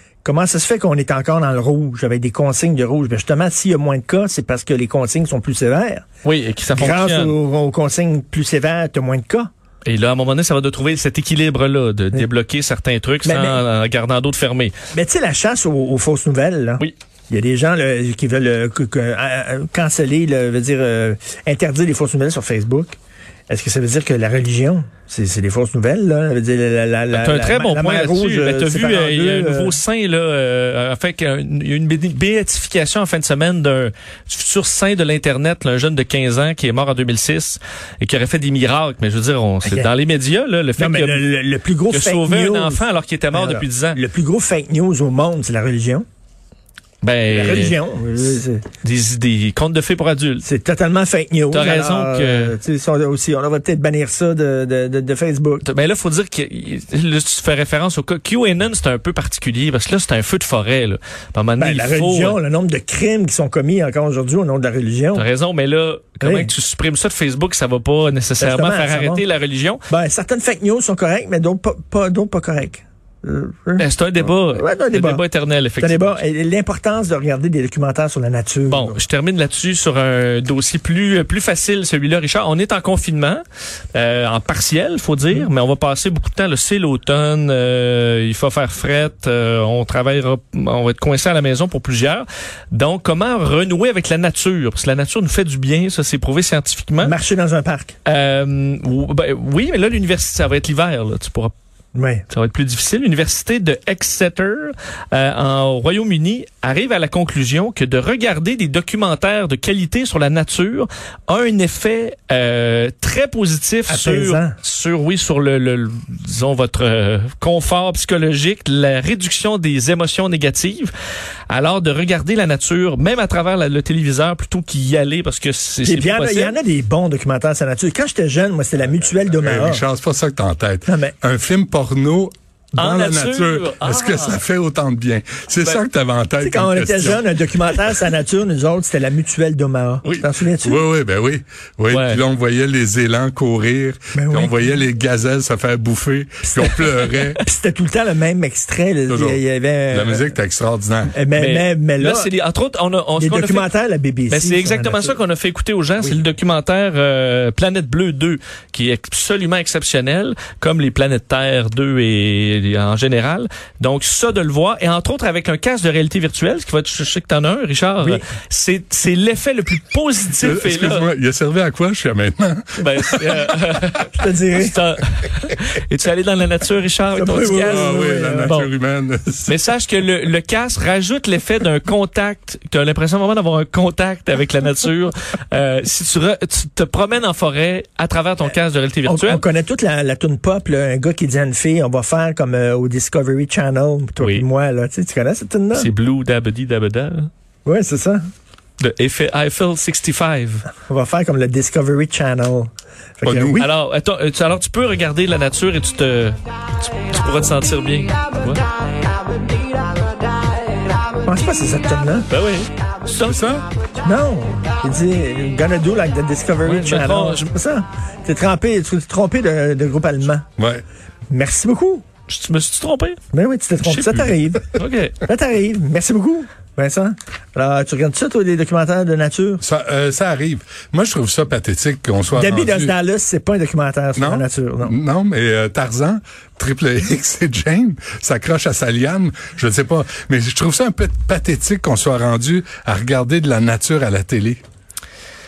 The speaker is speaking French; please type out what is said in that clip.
Comment ça se fait qu'on est encore dans le rouge avec des consignes de rouge? Ben justement, s'il y a moins de cas, c'est parce que les consignes sont plus sévères. Oui, et qui ça Grâce fonctionne. aux, aux consignes plus sévères, tu as moins de cas. Et là, à un moment donné, ça va de trouver cet équilibre-là, de débloquer certains trucs Mais- sans mais- en gardant d'autres fermés. Mais tu sais, la chasse aux, aux fausses nouvelles, là. Oui. Il y a des gens là, qui veulent euh, que- que- euh, canceller, là, veut dire euh, interdire les fausses nouvelles sur Facebook. Est-ce que ça veut dire que la religion, c'est c'est des fausses nouvelles là Ça veut dire la, la, la, T'as un Euh, la- très bon la point mer là-dessus. rouge, Ben, T'as euh, vu, sépare en euh, il y a un deux, nouveau euh, saint, là, euh, en fait, qu'un- il y a une bé- béatification en fin de semaine d'un du futur saint de l'Internet, là, un jeune de 15 ans qui est mort en 2006 et qui aurait fait des miracles. Mais je veux dire, on, c'est Ok. dans les médias, là, le fait Non, mais qu'il a, le, le- le plus gros qu'il a fake sauvé news. un enfant alors qu'il était mort Alors, depuis 10 ans. Le plus gros fake news au monde, c'est la religion. Ben, La religion, euh, c'est- Des, des contes de fées pour adultes. c'est totalement fake news. T'as raison Alors, que- euh, tu sais, ça, on a aussi, on devrait peut-être bannir ça de, de, de, de Facebook. Ben là, faut dire que il- là, tu fais référence au cas. QAnon, c'est un peu particulier parce que là, c'est un feu de forêt. Là. À un moment donné, Ben, la il faut. hein. religion, le nombre de crimes qui sont commis encore aujourd'hui au nom de la religion. T'as raison, mais là, comment Oui. que tu supprimes ça de Facebook, ça va pas nécessairement Justement, faire ça va. arrêter la religion. Ben, certaines fake news sont correctes, mais d'autres pas, pas- d'autres pas correctes. Euh, euh, Ben, c'est un débat. Ouais, c'est un débat. éternel, c'est un effectivement. débat. Et L'importance de regarder des documentaires sur la nature. Bon, je termine là-dessus sur un dossier plus plus facile, celui-là, Richard. On est en confinement, euh, en partiel, faut dire, Mm. mais on va passer beaucoup de temps. Le c'est l'automne, euh, il faut faire fret, euh, on travaillera, on va être coincé à la maison pour plusieurs. Donc, comment renouer avec la nature Parce que la nature nous fait du bien, ça c'est prouvé scientifiquement. Marcher dans un parc. Euh, ou- ben, oui, mais là l'université, ça va être l'hiver, là. Tu pourras Ouais. Ça va être plus difficile. L'université de Exeter euh, en Royaume-Uni arrive à la conclusion que de regarder des documentaires de qualité sur la nature a un effet euh, très positif sur, Apaisant. sur oui sur le, le- le- disons votre euh, confort psychologique, la réduction des émotions négatives. Alors de regarder la nature même à travers la- le téléviseur plutôt qu'y aller parce que c'est Puis c'est Il y, en plus a- il y en possible. a des bons documentaires sur la nature. Quand j'étais jeune, moi, c'était la mutuelle Hey, d'Omaha. Euh, Ben Richard, c'est pas ça que t'as en tête. Ah. Non, mais- Un film porno dans En la nature. nature. Est-ce Ah. que ça fait autant de bien? C'est Ben, ça que t'avais en tête. Tu sais, quand comme on était question. jeune, un documentaire sur la nature, nous autres, c'était la mutuelle d'Omaha. Oui. T'en souviens-tu? Oui, oui, ben oui. oui. Ouais. Puis là, on voyait les élans courir. Ben puis oui. on voyait les gazelles se faire bouffer. Puis on pleurait. Puis c'était tout le temps le même extrait. là. Toujours. Il y avait... La euh, musique était extraordinaire. Mais, mais, mais là, c'est les- entre autres, on a, on, ce les qu'on a fait- documentaires, la BBC. Ben, sur c'est la exactement ça nature. qu'on a fait écouter aux gens. C'est le documentaire euh, Planète Bleue 2, qui est absolument exceptionnel, comme les Planètes Terre 2 et, et en général. Donc, ça de le voir, et entre autres avec un casque de réalité virtuelle, ce qui va être, je sais que t'en as un, Richard, Oui. c'est, c'est l'effet le plus positif. et là, Euh, Excuse-moi, il a servi à quoi jusqu'à maintenant? ben, c'est, euh, Je te dirais. c'est un- Es-tu allé dans la nature, Richard, avec ton Oui, petit oui, euh, casque? Ah oui, la nature Bon. humaine. Mais sache que le, le casque rajoute l'effet d'un contact. Tu as l'impression vraiment d'avoir un contact avec la nature. Euh, si tu, re- tu te promènes en forêt à travers ton casque de réalité On, virtuelle. on connaît toute la, la toune pop, là, un gars qui dit à une fille, on va faire comme euh, au Discovery Channel, puis toi Oui. et moi, là. Tu, sais, tu connais cette toune-là? C'est Blue Dabadi Dabada là, Oui, c'est ça. de Eiffel Eiffel 65. On va faire comme le Discovery Channel. Fait Pas que, nous. oui. Alors, attends, euh, tu, alors tu peux regarder la nature et tu te tu, tu pourras te sentir bien. Tu vois? Je pense pas que c'est cette toune-là. Ben oui. C'est ça? Non. Il dit, gonna do like the Discovery Oui, je me Channel. trompe, je- C'est pas ça. T'es trompé, tu t'es trompé de, de groupe allemand. Ouais. Merci beaucoup. Je me suis trompé? Ben oui, tu t'es trompé. Je sais Ça plus. t'arrive. OK. Ça t'arrive. Merci beaucoup, Vincent. Alors, tu regardes ça, toi, les documentaires de nature? Ça, euh, ça arrive. Moi, je trouve ça pathétique qu'on soit D'habitude, dans rendu- ce temps-là, c'est pas un documentaire sur la Ah, non? nature, non. mais euh, Tarzan, Triple X et Jane s'accrochent à sa liane. Je ne sais pas. Mais je trouve ça un peu pathétique qu'on soit rendu à regarder de la nature à la télé.